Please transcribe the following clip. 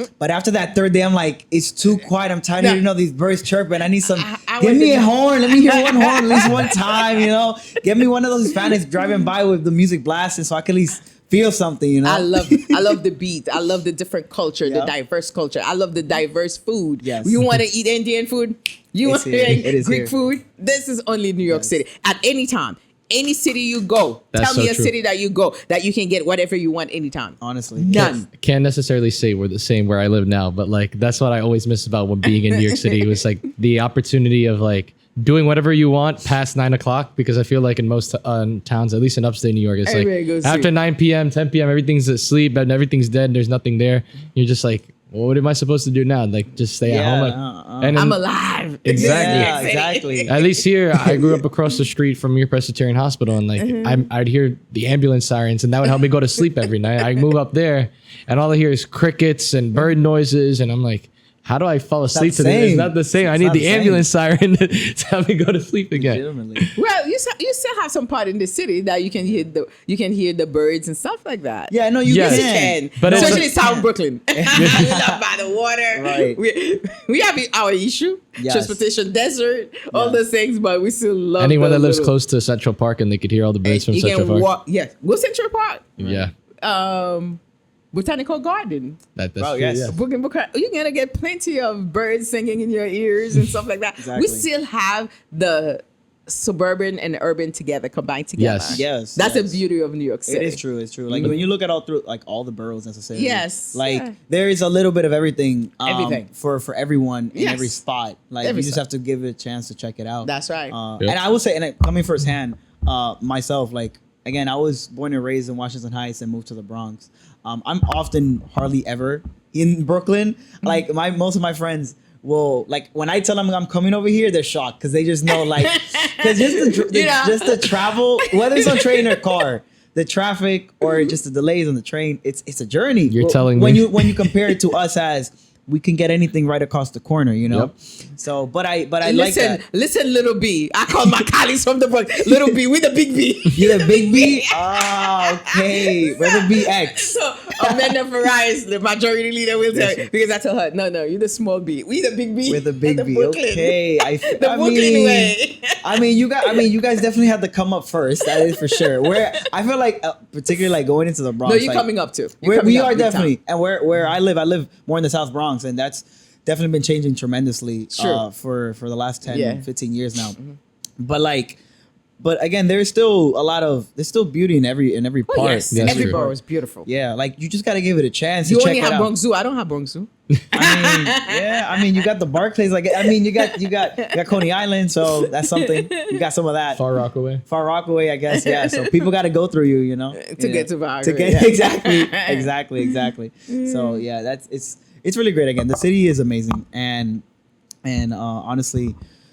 but after that third day, I'm like, it's too quiet. I'm tired of No. hearing all these birds chirping. I need some. I- I give was me in a the- horn. Let me hear one horn at least one time. You know, give me one of those Hispanics driving by with the music blasting, so I can at least feel something. You know, I love I love the beat. I love the different culture, Yeah. the diverse culture. I love the diverse food. Yes. You want to eat Indian food? You want It's to here. eat It is Greek here. food? This is only New York Yes. City. At any time, any city you go, That's tell me so a true. city that you go that you can get whatever you want anytime. honestly. None. Can't necessarily say we're the same where I live now, but like that's what I always miss about when being in New York City was like the opportunity of like doing whatever you want past nine o'clock because I feel like in most uh, towns, at least in upstate New York, it's Everybody goes like after sleep. nine p.m., ten p.m., everything's asleep and everything's dead. And there's nothing there. You're just like, well, what am I supposed to do now? Like just stay at Yeah, home. Like, uh-uh. and I'm then- alive. Exactly. Yeah, exactly. at least here i grew up across the street from your presbyterian hospital and like Mm-hmm. I'm, i'd hear the ambulance sirens and that would help me go to sleep every night i move up there and all i hear is crickets and bird noises and i'm like how do i fall asleep the to this it's same. not the same i It's need not the the same. ambulance siren to help me go to sleep again Legitimately. Well, you s- you still have some part in the city that you can hear the you can hear the birds and stuff like that. Yeah, no, you Yes, Yes, you you can. can. But it's- Especially South Brooklyn. we live by the water. Right. We, we have our issue. Yes. Transportation, desert, all those things, but we still love anyone the that lives little- close to central park and they could hear all the birds from You central can park walk. Yes. Go Central Park. yeah Um, Botanical Garden. that, that's Wow, true, yes. yeah. Booking book, you're gonna get plenty of birds singing in your ears and stuff like that. Exactly. We still have the suburban and urban together combined together. Yes. Yes, that's yes. the beauty of New York City. It is true. It's true. Like when you look at all through, like all the boroughs necessarily. Yes, Like yeah. there is a little bit of everything. um, Everything. for for everyone in Yes. every spot. Like Every you just spot. have to give it a chance to check it out. That's right. Uh, Yep. And I will say, and I, coming firsthand, uh, myself, like again, I was born and raised in Washington Heights and moved to the Bronx. Um, I'm often hardly ever in Brooklyn. Mm-hmm. Like my most of my friends. will like when I tell them I'm coming over here, they're shocked because they just know, like, because just the, dr- You know. just the travel, whether it's on train or car, the traffic or just the delays on the train, it's it's a journey. You're Well, telling when me. you when you compare it to us as we can get anything right across the corner, you know. Yep. So, but I but I like listen, that. listen, little B. I call my colleagues from the book little B. We the big B. You the big B? Ah, okay. We're the BX. So Amanda Ferraris, the majority leader, will tell Yes, you because I tell her, no, no, you're the small B. We the big B. We're the big B. Brooklyn. Okay. I, The I Brooklyn mean, way. I mean, you got. I mean, you guys definitely had to come up first. That is for sure. Where I feel like, uh, particularly like going into the Bronx. No, you're like, coming up too. You're We're, coming we up Mm-hmm. are big time. definitely, and where where I live, I live more in the South Bronx, and that's definitely been changing tremendously Sure. uh, for for the last 10, Yeah. Mm-hmm. 15 years now. But like, but again, there's still a lot of there's still beauty in every in every part. Oh, yes, That's every true. borough is beautiful. Yeah, like you just got to give it a chance. You to only check it have out. Bronx Zoo. I don't have Bronx Zoo. I mean, yeah, I mean, you got the Barclays. Like, I mean, you got you got you got Coney Island, so that's something. You got some of that. Far, far rockaway Rockaway, I guess. Yeah. So people got to go through you, you know, To Yeah. get to Rockaway, Mm. To get yeah. exactly, exactly, exactly. So yeah, that's it's it's really great. Again, the city is amazing, and and uh, honestly,